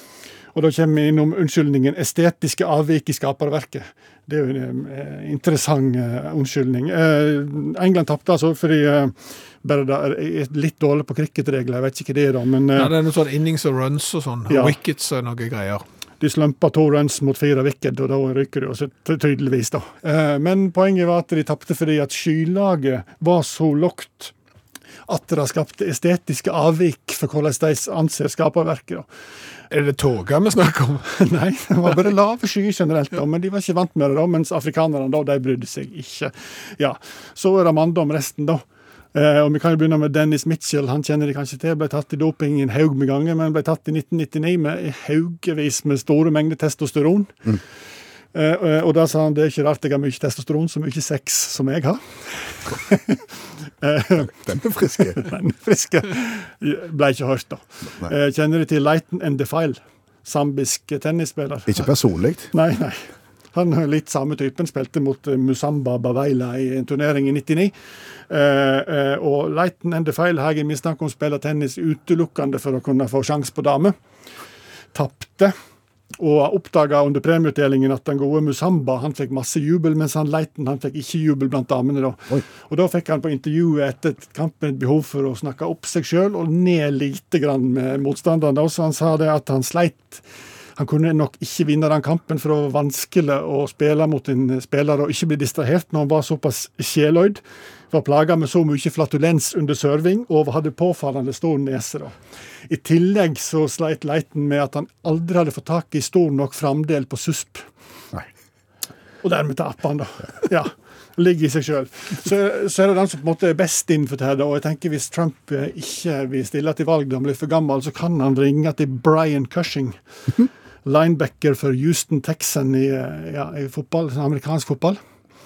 Og da kommer vi innom unnskyldningen 'estetiske avvik i skaperverket'. Det er jo en eh, interessant eh, unnskyldning. Eh, England tapte altså fordi eh, bare det er litt dårlig på cricketregler, jeg vet ikke hva det er, da. Men eh, Ja, det er noe sånn innings og runs og sånn. Ja. Wickets og noe greier. de slumpa to runs mot fire wicket, og da ryker de også, ty- tydeligvis. da. Eh, Men poenget var at de tapte fordi at skylaget var så lågt at det skapte estetiske avvik for hvordan de anser skaperverket. da. Er det tåke vi snakker om? Nei, det var bare lave skyer generelt, da, men de var ikke vant med det, da, mens afrikanerne da, de brydde seg ikke. Ja, Så er det manndom resten, da. Eh, og Vi kan jo begynne med Dennis Mitchell. Han kjenner de kanskje til. Ble tatt i doping en haug med ganger, men ble tatt i 1999 med haugevis med store mengder testosteron. Eh, eh, og da sa han det er ikke rart jeg har mye testosteron, så mye sex som jeg har. Den er friske. Den friske ble ikke hørt, da. Nei. Eh, kjenner de til Lighten and Defile? Zambisk tennisspiller. Ikke personlig. Nei, nei. Han er litt samme typen. Spilte mot eh, Musamba Baveila i en turnering i 99. Eh, eh, og Leiten Ende Feilhagen mistanke om å spille tennis utelukkende for å kunne få sjanse på dame. Tapte. Og oppdaga under premieutdelingen at den gode Musamba han fikk masse jubel, mens han Leiten han fikk ikke jubel blant damene. da. Oi. Og da fikk han på intervjuet etter kampen et behov for å snakke opp seg sjøl og ned lite grann med motstanderen. da. Så han sa det at han sleit han kunne nok ikke vinne den kampen, for det var vanskelig å spille mot en spiller og ikke bli distrahert når han var såpass sjeløyd. Var plaga med så mye flatulens under serving og hadde påfallende stor nese. da. I tillegg så sleit Leiten med at han aldri hadde fått tak i stor nok framdel på susp. Nei. Og dermed taper han, da. Ja. Ligger i seg sjøl. Så, så er det den som på en måte er best innenfor det her. da, og jeg tenker Hvis Trump eh, ikke vil stille til valg da han blir for gammel, så kan han ringe til Brian Cushing. Linebacker for Houston Texan i, eh, ja, i fotball, amerikansk fotball.